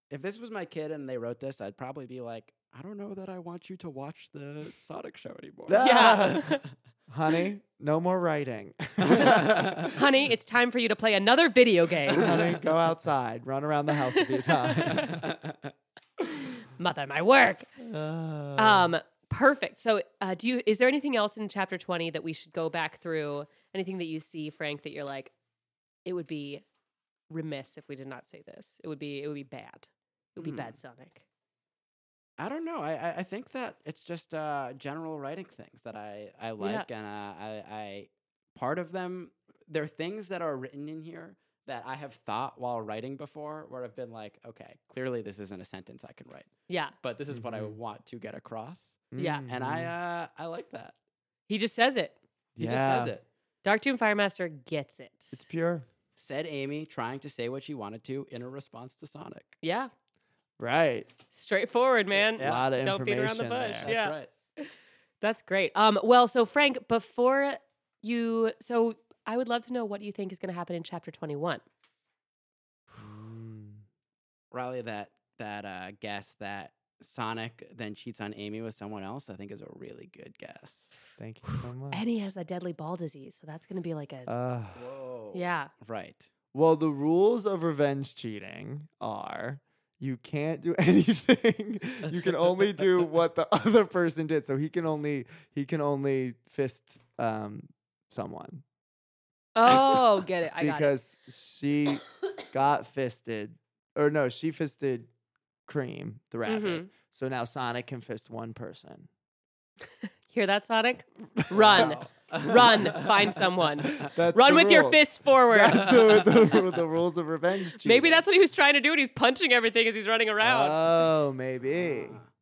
If this was my kid and they wrote this, I'd probably be like, I don't know that I want you to watch the Sonic show anymore. Yeah. Honey, no more writing. Honey, it's time for you to play another video game. Honey, go outside, run around the house a few times. Mother, my work. Uh, Um, perfect. So, uh, do you? Is there anything else in chapter twenty that we should go back through? Anything that you see, Frank, that you're like, it would be remiss if we did not say this. It would be. It would be bad. It would be Hmm. bad, Sonic. I don't know. I, I, I think that it's just uh, general writing things that I, I like. And uh, I, I, part of them, there are things that are written in here that I have thought while writing before, where I've been like, okay, clearly this isn't a sentence I can write, Yeah. but this is what I Mhm. want to get across, Yeah. Mm. and I uh, I like that. He just says it. He just says it. Dark Doom Firemaster gets it. It's pure. Said Amy, trying to say what she wanted to in a response to Sonic. yeah. Right. Straightforward, man. A lot of Don't beat around the information bush. there. That's Yeah. right. That's great. Um, well, so Frank, before you, so I would love to know what you think is going to happen in chapter 21. Mm. Riley, that that uh, guess that Sonic then cheats on Amy with someone else, I think is a really good guess. Thank you so much. And he has that deadly ball disease. So that's going to be like a, Uh, Whoa. yeah. Right. well, the rules of revenge cheating are you can't do anything. you can only do what the other person did. So he can only he can only fist um someone Oh, get it. I got it. because she got fisted or no, she fisted Cream the rabbit. Mhm. So now Sonic can fist one person. Hear that, Sonic? Run. Run. Find someone. That's Run the with your rules. fists forward. That's the, the, the rules of revenge cheating. Maybe that's what he was trying to do, and he's punching everything as he's running around. Oh, maybe.